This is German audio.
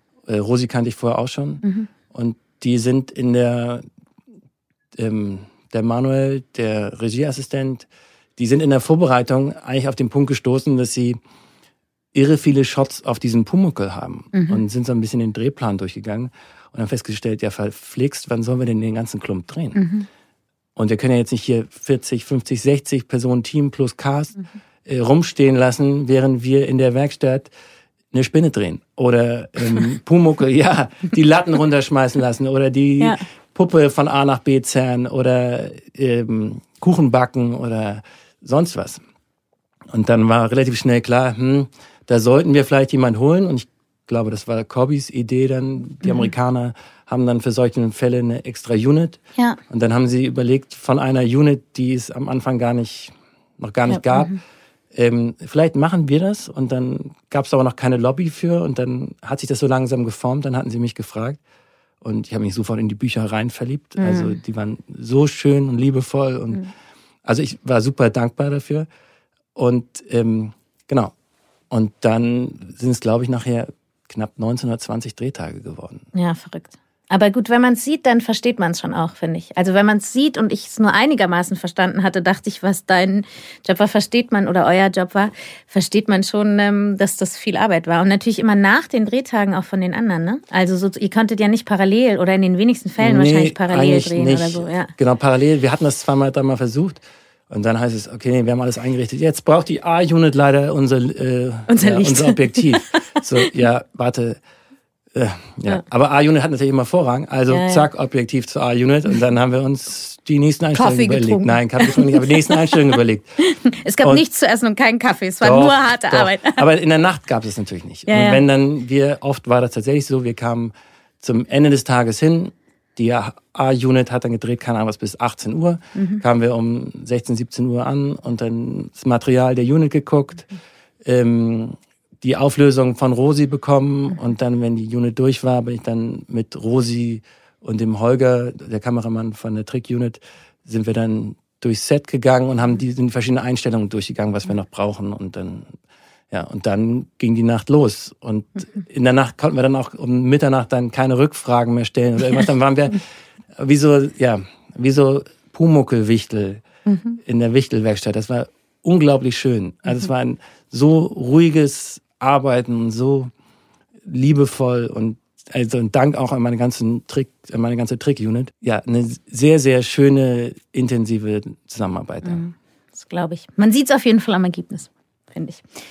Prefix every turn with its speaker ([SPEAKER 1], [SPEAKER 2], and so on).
[SPEAKER 1] Äh, Rosi kannte ich vorher auch schon. Mhm. Und die sind in der, ähm, der Manuel, der Regieassistent, die sind in der Vorbereitung eigentlich auf den Punkt gestoßen, dass sie irre viele Shots auf diesem Pumuckl haben mhm. und sind so ein bisschen den Drehplan durchgegangen und haben festgestellt, ja verflixt, wann sollen wir denn den ganzen Klump drehen? Mhm. Und wir können ja jetzt nicht hier 40, 50, 60 Personen Team plus Cast mhm. äh, rumstehen lassen, während wir in der Werkstatt eine Spinne drehen oder ähm, Pumuckl, ja, die Latten runterschmeißen lassen oder die ja. Puppe von A nach B zerren oder ähm, Kuchen backen oder sonst was. Und dann war relativ schnell klar, hm, da sollten wir vielleicht jemand holen. Und ich glaube, das war Cobbys Idee dann. Die mhm. Amerikaner haben dann für solche Fälle eine extra Unit.
[SPEAKER 2] Ja.
[SPEAKER 1] Und dann haben sie überlegt, von einer Unit, die es am Anfang gar nicht, noch gar nicht ja. gab, mhm. ähm, vielleicht machen wir das. Und dann gab es aber noch keine Lobby für. Und dann hat sich das so langsam geformt. Dann hatten sie mich gefragt. Und ich habe mich sofort in die Bücher rein verliebt. Mhm. Also die waren so schön und liebevoll. Und mhm. also ich war super dankbar dafür. Und ähm, genau. Und dann sind es, glaube ich, nachher knapp 1920 Drehtage geworden.
[SPEAKER 2] Ja, verrückt. Aber gut, wenn man es sieht, dann versteht man es schon auch, finde ich. Also wenn man es sieht und ich es nur einigermaßen verstanden hatte, dachte ich, was dein Job war, versteht man oder euer Job war, versteht man schon, ähm, dass das viel Arbeit war. Und natürlich immer nach den Drehtagen auch von den anderen. Ne? Also so, ihr konntet ja nicht parallel oder in den wenigsten Fällen nee, wahrscheinlich parallel drehen nicht. oder so. Ja.
[SPEAKER 1] Genau, parallel. Wir hatten das zweimal, dreimal versucht. Und dann heißt es, okay, wir haben alles eingerichtet. Jetzt braucht die A-Unit leider unser, äh, unser, ja, unser Objektiv. so, ja, warte. Äh, ja. ja. Aber A-Unit hat natürlich immer Vorrang. Also ja, zack, Objektiv zur A-Unit. Und dann haben wir uns die nächsten Einstellungen Kaffee überlegt. Getrunken. Nein, Kaffee getrunken nicht, aber die nächsten Einstellungen überlegt.
[SPEAKER 2] Es gab und nichts zu essen und keinen Kaffee. Es war doch, nur harte doch. Arbeit.
[SPEAKER 1] Aber in der Nacht gab es natürlich nicht. und wenn dann wir, oft war das tatsächlich so, wir kamen zum Ende des Tages hin, die A-Unit hat dann gedreht, keine Ahnung was, bis 18 Uhr. Mhm. Kamen wir um 16, 17 Uhr an und dann das Material der Unit geguckt, mhm. ähm, die Auflösung von Rosi bekommen mhm. und dann, wenn die Unit durch war, bin ich dann mit Rosi und dem Holger, der Kameramann von der Trick-Unit, sind wir dann durchs Set gegangen und haben die, die verschiedenen Einstellungen durchgegangen, was wir noch brauchen und dann ja, und dann ging die Nacht los. Und in der Nacht konnten wir dann auch um Mitternacht dann keine Rückfragen mehr stellen oder irgendwas. Dann waren wir wie so, ja, wie so Pumuckelwichtel mhm. in der Wichtelwerkstatt. Das war unglaublich schön. Also es war ein so ruhiges Arbeiten, so liebevoll und also ein Dank auch an meine ganzen Trick, an meine ganze Trick-Unit. Ja, eine sehr, sehr schöne, intensive Zusammenarbeit. Mhm.
[SPEAKER 2] Das glaube ich. Man sieht es auf jeden Fall am Ergebnis, finde ich.